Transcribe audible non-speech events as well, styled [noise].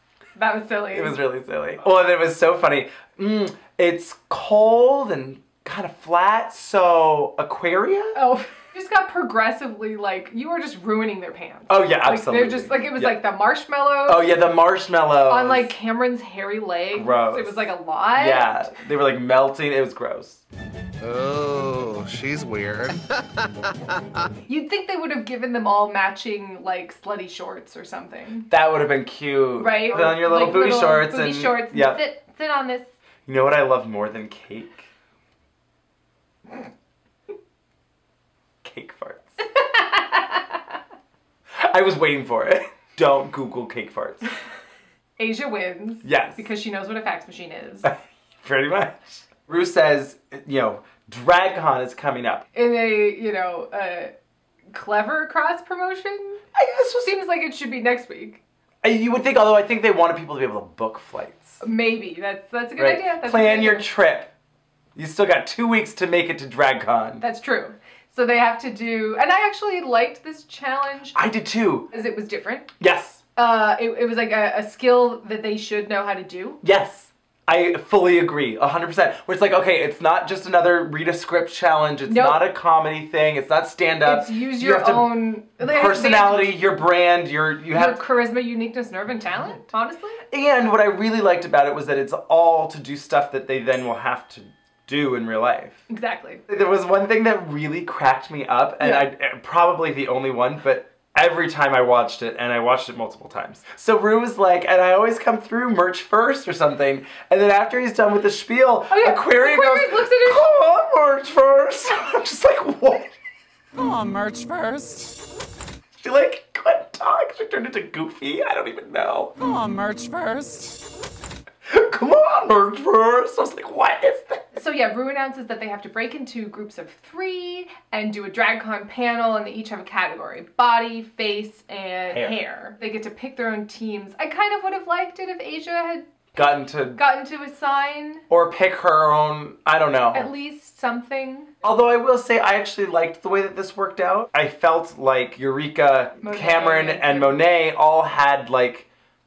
That was silly. It was really silly. Well, and it was so funny. Mm, it's cold and kind of flat. So Aquaria. Oh, just got progressively like you were just ruining their pants. Oh yeah, Like absolutely. they're just like it was Yeah. like the marshmallows Oh yeah, the marshmallows on like Kameron's hairy legs. Gross. It was like a lot. Yeah, they were like melting. It was gross. Oh, she's weird. [laughs] You'd think they would have given them all matching like slutty shorts or something. That would have been cute. Right? Put on your little Like booty shorts booty and shorts. and yeah. Sit, sit on this. You know what I love more than cake? Cake farts. I was waiting for it. [laughs] Don't Google cake farts. [laughs] Asia wins. Yes. Because she knows what a fax machine is. [laughs] Pretty much. Ru says, you know, DragCon is coming up. In a, you know, a clever cross promotion. I guess we'll. Seems like it should be next week. You would think, although I think they wanted people to be able to book flights. Maybe. That's that's a good Right? idea. That's Plan good your trip. You still got two weeks to make it to DragCon. That's true. So they have to do, and I actually liked this challenge I did too. because it was different. Yes. Uh, it, it was like a, a skill that they should know how to do. Yes. I fully agree, 100%. Where it's like, okay, it's not just another read a script challenge. It's Nope. not a comedy thing. It's not stand up. It's use your to- own personality, your brand, your you your have charisma, uniqueness, nerve, and talent. Honestly, And what I really liked about it was that it's all to do stuff that they then will have to do in real life. exactly. There was one thing that really cracked me up, and Yeah. I uh, probably the only one, but every time I watched it, and I watched it multiple times. So Ru was like, and I always come through merch first or something, and then after he's done with the spiel, Oh, yeah. Aquaria Aquarius goes, looks at her- come on, merch first. [laughs] I'm just like, what? Come on, merch first. She like couldn't talk. She turned into Goofy. I don't even know. Come on, merch first. [laughs] Come on, merch first. I was like, what is this? So yeah, Ru announces that they have to break into groups of three and do a drag con panel, and they each have a category: body, face, and Hair. hair. They get to pick their own teams. I kind of would have liked it if Asia had Gotten to gotten to assign or pick her own. I don't know. at least something. Although I will say, I actually liked the way that this worked out. I felt like Eureka, Monet, Kameron, and. Monet all had like